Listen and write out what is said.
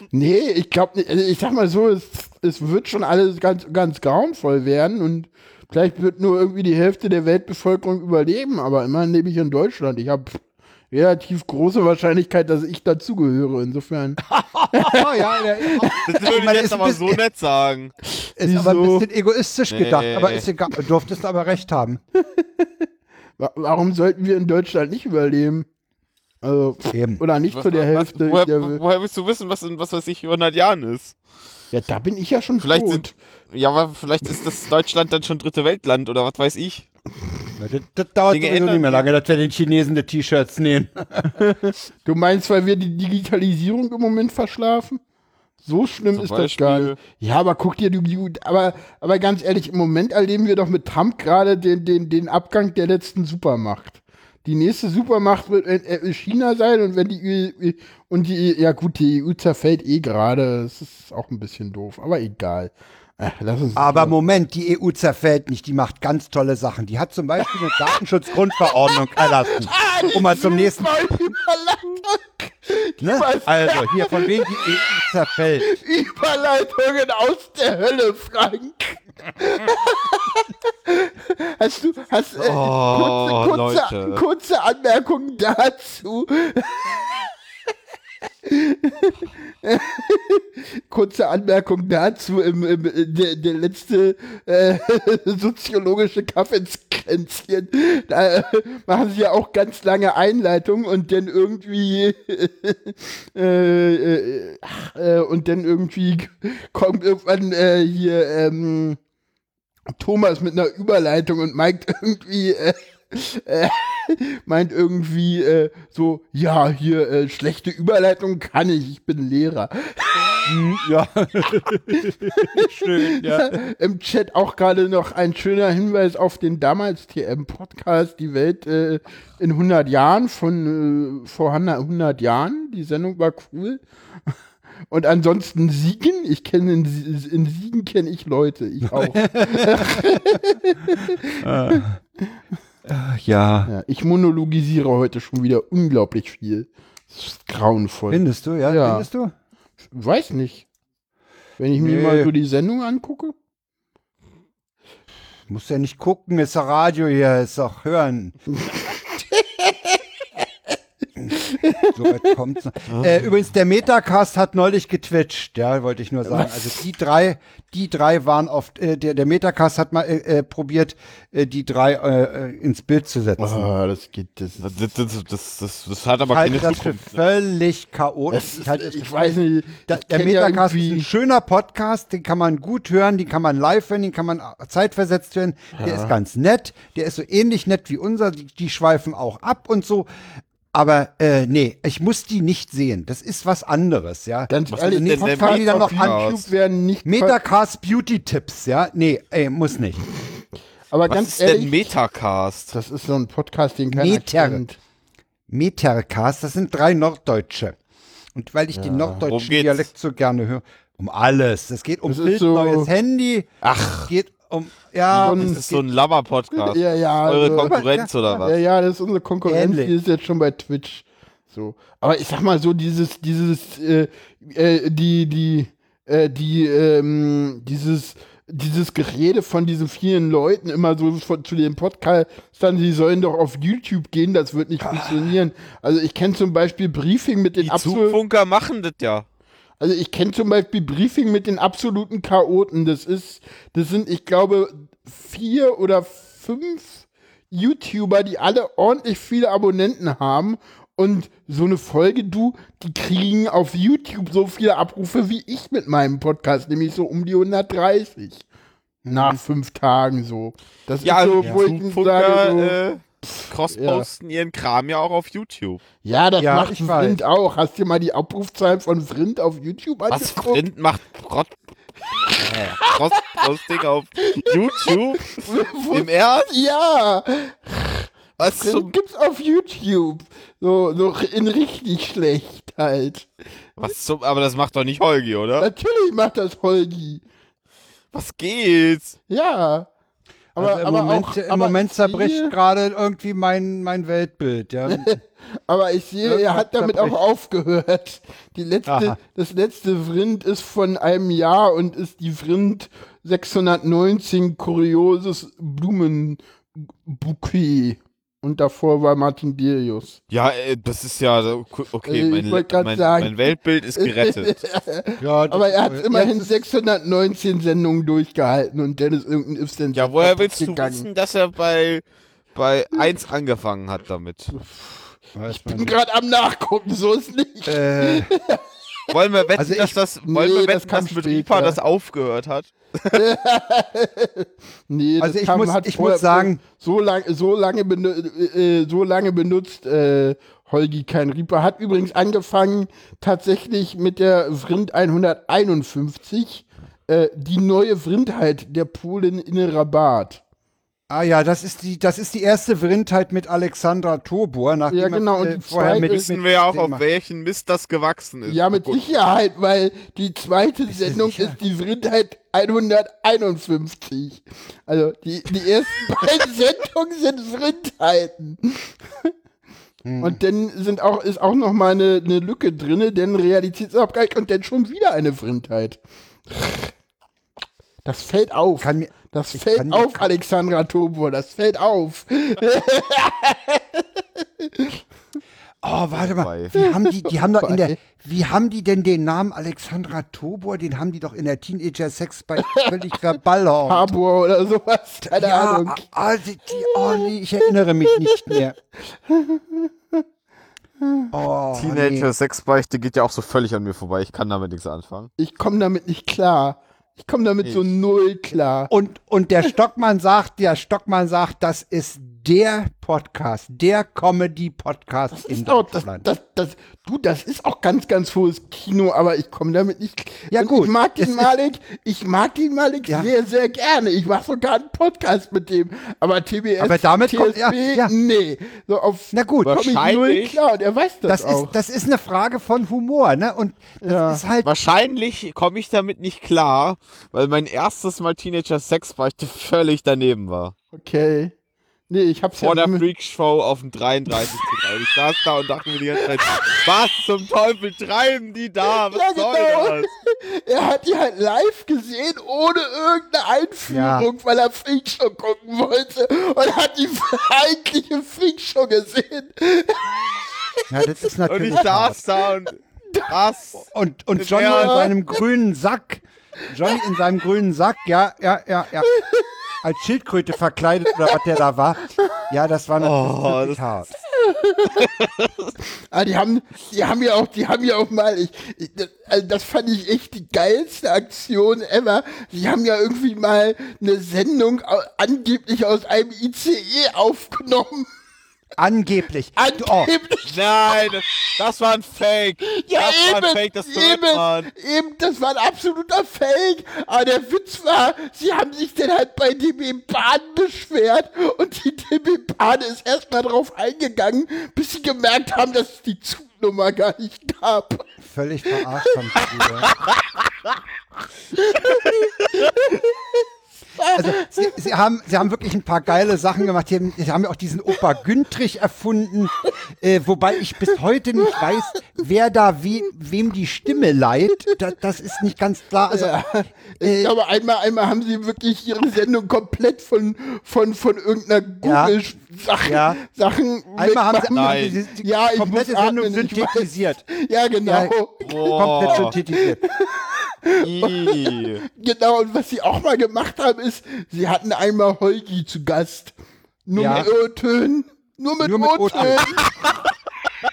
Nee, ich glaube nicht. Also ich sag mal so, es, es wird schon alles ganz, ganz grauenvoll werden und vielleicht wird nur irgendwie die Hälfte der Weltbevölkerung überleben, aber immerhin lebe ich in Deutschland. Ich habe relativ große Wahrscheinlichkeit, dass ich dazugehöre. Insofern. Oh, ja, der, Das würde ich meine, jetzt ist ein aber so bisschen- nett sagen. ist aber ein Wieso? bisschen egoistisch Nee. gedacht, aber ist egal. Du durftest aber recht haben. Wa- Warum sollten wir in Deutschland nicht überleben? Also, Eben. oder nicht zu der was, Hälfte. woher, der, woher willst du wissen, was in was weiß ich über 100 Jahren ist? ja, da bin ich ja schon Vielleicht tot. sind ja, aber vielleicht ist das Deutschland dann schon dritte Weltland oder was weiß ich. Das, das dauert Dinge sowieso ändern nicht mehr sich. lange, dass wir den Chinesen die T-Shirts nähen. Du meinst, weil wir die Digitalisierung im Moment verschlafen? So schlimm Zum ist das gar Beispiel. nicht. Ja, aber guck dir, du, du- aber, aber ganz ehrlich, im Moment erleben wir doch mit Trump gerade den, den, den Abgang der letzten Supermacht. Die nächste Supermacht wird äh, äh, China sein und wenn die EU, und die, E ja gut, die EU zerfällt eh gerade. Es ist auch ein bisschen doof, aber egal. Äh, lass uns Aber Moment, die EU zerfällt nicht, die macht ganz tolle Sachen. Die hat zum Beispiel eine Datenschutzgrundverordnung erlassen. Um mal zum nächsten. Voll Überleitung, Ne? Also, hier, von wem die EU zerfällt. Überleitungen aus der Hölle, Frank. hast du, hast, äh, Oh, kurze, kurze, Leute. kurze Anmerkungen dazu. kurze Anmerkung dazu, im, im, äh, der, der letzte äh, soziologische Kaffeeskränzchen, da äh, machen sie ja auch ganz lange Einleitungen und dann irgendwie äh, äh, ach, äh, und dann irgendwie kommt irgendwann äh, hier ähm, Thomas mit einer Überleitung und meint irgendwie äh, äh, meint irgendwie äh, so ja hier äh, schlechte Überleitung kann ich ich bin Lehrer Ja. Schön, ja. Im Chat auch gerade noch ein schöner Hinweis auf den damals TM-Podcast Die Welt äh, in 100 Jahren von äh, vor 100 Jahren. Die Sendung war cool. Und ansonsten Siegen. Ich kenne in, Sie- in Siegen kenne ich Leute. Ich auch. Ja. ja, ich monologisiere heute schon wieder unglaublich viel. Das ist grauenvoll. Findest du, ja? Ja. Findest du? Weiß nicht. Wenn ich mir Nee. mal so die Sendung angucke. Musst ja nicht gucken, ist doch Radio hier, ist doch hören. so weit kommt's noch. Äh, übrigens, der Metacast hat neulich getwitcht, ja, wollte ich nur sagen. Also die drei, die drei waren oft, äh, der, der Metacast hat mal äh, äh, probiert, äh, die drei äh, äh, ins Bild zu setzen. Ah, das geht. Das ist Das, das, das, das, das, das hat aber Halt Ich halte keine das für Zukunft. völlig chaotisch. Das Ich halte ist, es ich weiß nicht. Da, ich der kenn ja Metacast ist irgendwie- ein schöner Podcast, den kann man gut hören, den kann man live hören, den kann man zeitversetzt hören. Der ist ganz nett, der ist so ähnlich nett wie unser, die, die schweifen auch ab und so. Aber äh, nee, ich muss die nicht sehen. Das ist was anderes, ja. also Ganz Was ehrlich, ist denn die der fangen die dann noch Metacast? an. YouTube werden nicht ver- Metacast Beauty Tipps, ja? Nee, ey, muss nicht. Aber Was ganz ist denn ehrlich, Metacast? das ist so ein Podcast, den keiner Meter. kennt. Metacast, das sind drei Norddeutsche. Und weil ich den norddeutschen Worum geht's? Dialekt so gerne höre, um alles. Es geht um Das ist Bild, so- neues Handy. Ach. Geht um, ja, So ein- es Das ist so ein Labber-Podcast. Ja, ja, Eure also- Konkurrenz oder was? Ja, ja, das ist unsere Konkurrenz, Ähnlich. die ist jetzt schon bei Twitch. So. Aber ich sag mal so, dieses, dieses, äh, äh, die, die, äh, die, ähm, dieses, dieses Gerede von diesen vielen Leuten immer so von, zu den Podcastern, sie sollen doch auf YouTube gehen, das wird nicht funktionieren. Also ich kenne zum Beispiel Briefing mit den Ah. Die absoluten Zugfunker machen das ja. Also ich kenne zum Beispiel Briefing mit den absoluten Chaoten. Das ist, das sind, ich glaube, vier oder fünf YouTuber, die alle ordentlich viele Abonnenten haben. Und so eine Folge, du, die kriegen auf YouTube so viele Abrufe wie ich mit meinem Podcast, nämlich so um die 130. Nach fünf Tagen so. Das Ja, ist so, also wo die ich sage, so, Zugfunker äh, crossposten ihren Kram ja auch auf YouTube. ja, das ja, macht ich weiß. Vrind auch. Hast du mal die Abrufzahlen von Vrind auf YouTube Was Also Print macht Prot Crossposting auf YouTube? Im Ernst? Ja! Was Das zum, gibt's auf YouTube. So, so in richtig schlecht halt. was zum, aber das macht doch nicht Holgi, oder? Natürlich macht das Holgi. Was geht's? Ja. Aber, also im aber Moment, auch, im aber Moment ich zerbricht sehe- gerade irgendwie mein, mein Weltbild. Ja. Aber ich sehe, er hat damit auch aufgehört. Die letzte, Aha. das letzte Vrind ist von einem Jahr und ist die Vrind 619 kurioses Blumenbouquet. Und davor war Martin Dirius. Ja, äh, das ist ja, so- okay, Also, ich mein, wollte grad mein, sagen. mein Weltbild ist gerettet. Ja, das- Aber er hat jetzt immerhin ist- 619 Sendungen durchgehalten und dann ist irgendein Ibsen. ja, woher willst du wissen, dass er bei bei 1 angefangen hat damit. Weiß man bin nicht. gerade am Nachgucken, so ist nicht. Äh, Wollen wir wetten, Also ich- dass das, wollen wir nee, das wetten, kam dass mit später. Reaper das aufgehört hat? Nee, das also ich kam- muss- hat ich vorher muss sagen- so, lang, so, lange benu- äh, äh, so lange benutzt äh, Holgi kein Reaper. Hat übrigens angefangen tatsächlich mit der Vrind 151, äh, die neue Vrindheit der Polen innerer Bart. ah ja, das ist die, das ist die erste Vrindheit mit Alexandra Tobor, nachdem Ja, er, genau, und äh, die vorher zweite mit, ist- Wissen wir ja auch, dem- auf welchen Mist das gewachsen ist. Oh Ja, mit Gut. Sicherheit, weil die zweite Sendung sicher? ist die Vrindheit 151. Also die, die ersten beiden Sendungen sind Vrindheiten. Hm. Und dann sind auch, ist auch noch mal eine, eine Lücke drinne, denn Realitätsabgleich und dann schon wieder eine Vrindheit. Das fällt auf. Kann mir- das ich fällt kann mir- auf, Alexandra Tobor, das fällt auf. Oh, warte mal. Bei- Wie haben die, die haben doch in der, Bei- wie haben die denn den Namen Alexandra Tobor, den haben die doch in der Teenager Sex bei völlig verballert. Tabor oder sowas, keine Ahnung. Ja, also die, oh nee, ich erinnere mich nicht mehr. Oh, Teenager Sexbeichte geht ja auch so völlig an mir vorbei. Ich kann damit nichts anfangen. Ich komme damit nicht klar. Ich komme damit so Ich- null klar. Und, und der Stockmann sagt, der Stockmann sagt, das ist der Podcast, der Comedy-Podcast in Ist auch, das, Deutschland. das, das, du, das ist auch ganz, ganz hohes Kino, aber ich komme damit nicht. Ja, Und gut. Ich mag Es den ist- Malik, ich mag den Malik Ja. sehr, sehr gerne. Ich mache sogar einen Podcast mit dem. Aber TBS, Aber damit TSB, kommt- ja, ja. nee. So auf Na gut. komm ich null Wahrscheinlich- klar und er weiß das, das, auch. ist, das ist eine Frage von Humor, ne? Und das Ja. ist halt, Wahrscheinlich komme ich damit nicht klar, weil mein erstes Mal Teenager Sexbeichte völlig daneben war. okay. Nee, ich hab's Vor ja der Freakshow auf dem 33. ich saß da und dachte mir die ganze Zeit, was zum Teufel treiben die da? Was Ja, genau. soll das? Er hat die halt live gesehen, ohne irgendeine Einführung, weil er Freakshow gucken wollte und hat die eigentliche Freakshow gesehen. ja, das ist Genau. Und natürlich. ich hart. saß da und was? Und, und Johnny Ja. in seinem grünen Sack. Johnny in seinem grünen Sack, ja, ja, ja, ja. Als Schildkröte verkleidet oder was der da war. Ja, das war natürlich Oh, wirklich das- hart. Ah, die haben, die haben ja auch, die haben ja auch mal, ich, ich, das- also das fand ich echt die geilste Aktion ever. Die haben ja irgendwie mal eine Sendung au- angeblich aus einem ICE Oh. aufgenommen. Angeblich. Du- oh, Angeblich. Nein, das, das war ein Fake. Ja, das war ein eben, Fake, das war eben, eben, das war ein absoluter Fake. Aber der Witz war, sie haben sich dann halt bei DB Bahn beschwert und die DB Bahn ist erstmal drauf eingegangen, bis sie gemerkt haben, dass es die Zugnummer gar nicht gab. völlig verarscht vom Bruder. Also, sie, sie, haben, sie haben wirklich ein paar geile Sachen gemacht. Sie haben, sie haben ja auch diesen Opa Güntrich erfunden, äh, wobei ich bis heute nicht weiß, wer da we, wem die Stimme leiht. Da, das ist nicht ganz klar. Also, Ich äh, glaube, einmal, einmal haben sie wirklich ihre Sendung komplett von, von, von irgendeiner Ja. Google-Sachen. Ja. Sachen einmal haben sie wegmachen. Nein. die, die, die Ja, ich komplette muss atmen, Sendung ich weiß. synthetisiert. Ja, genau. Ja. Boah. Komplett synthetisiert. ein Fake. Ih. Genau, und was sie auch mal gemacht haben, ist, sie hatten einmal Holgi zu Gast. Nur Ja. mit O-Tönen. Nur mit Nur mit O-Tönen.